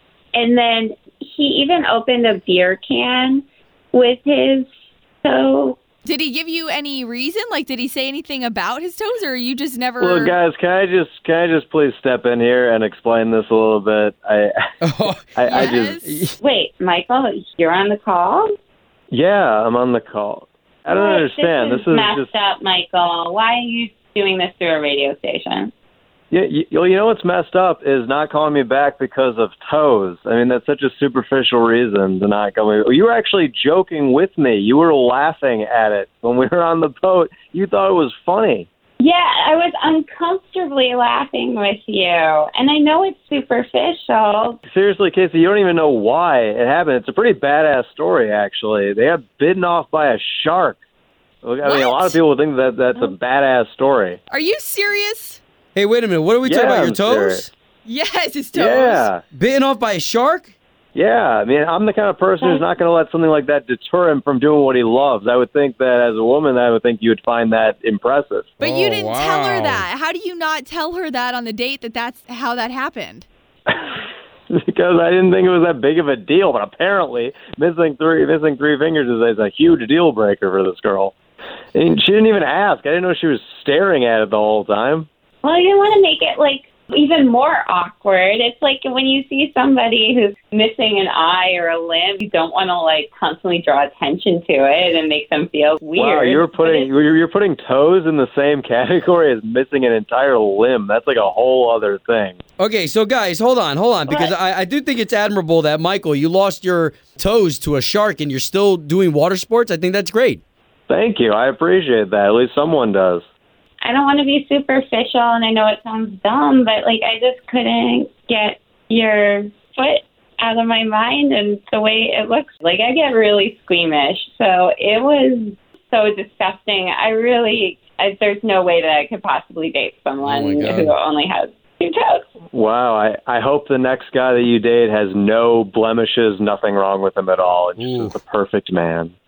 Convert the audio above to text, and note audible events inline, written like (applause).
and then he even opened a beer can with his toe. Did he give you any reason? Like, did he say anything about his toes, or you just never? Well, guys, can I just can I just please step in here and explain this a little bit? I (laughs) Oh, I, I just yes. Wait, Michael, you're on the call. yeah, I'm on the call. I don't What? understand. This This is is messed just up, Michael. Why are you doing this through a radio station? Yeah, you, you know what's messed up is not calling me back because of toes. I mean, that's such a superficial reason to not call me. You were actually joking with me. You were laughing at it when we were on the boat. You thought it was funny. Yeah, I was uncomfortably laughing with you, and I know it's superficial, Seriously, Casey, you don't even know why it happened. It's a pretty badass story, actually. They got bitten off by a shark. Look, I mean, a lot of What? people think that that's a badass story. Are you serious? hey, wait a minute. What are we Yeah, talking about? Your I'm toes? Yes, his toes. Yeah. Bitten off by a shark? Yeah, I mean, I'm the kind of person who's not going to let something like that deter him from doing what he loves. I would think that as a woman, I would think you would find that impressive. (laughs) But Oh, you didn't tell her wow. that. How do you not tell her that on the date that that's how that happened? because I didn't think it was that big of a deal. But apparently, missing three missing three fingers is, is a huge deal breaker for this girl. And she didn't even ask. I didn't know she was staring at it the whole time. Well, you want to make it like even more awkward. It's like when you see somebody who's missing an eye or a limb, you don't want to like constantly draw attention to it and make them feel weird. Wow, you're But putting it's- you're you're putting toes in the same (laughs) category as missing an entire limb. That's like a whole other thing. Okay, so guys, hold on, hold on, because I, I do think it's admirable that Michael, you lost your toes to a shark and you're still doing water sports. I think that's great. Thank you. I appreciate that. At least someone does. I don't want to be superficial, and I know it sounds dumb, but like I just couldn't get your foot out of my mind and the way it looks. Like I get really squeamish, so it was so disgusting. I really, I, there's no way that I could possibly date someone Oh, my God. who only has two toes. Wow. I, I hope the next guy that you date has no blemishes, nothing wrong with him at all. It's Ooh. just is the perfect man.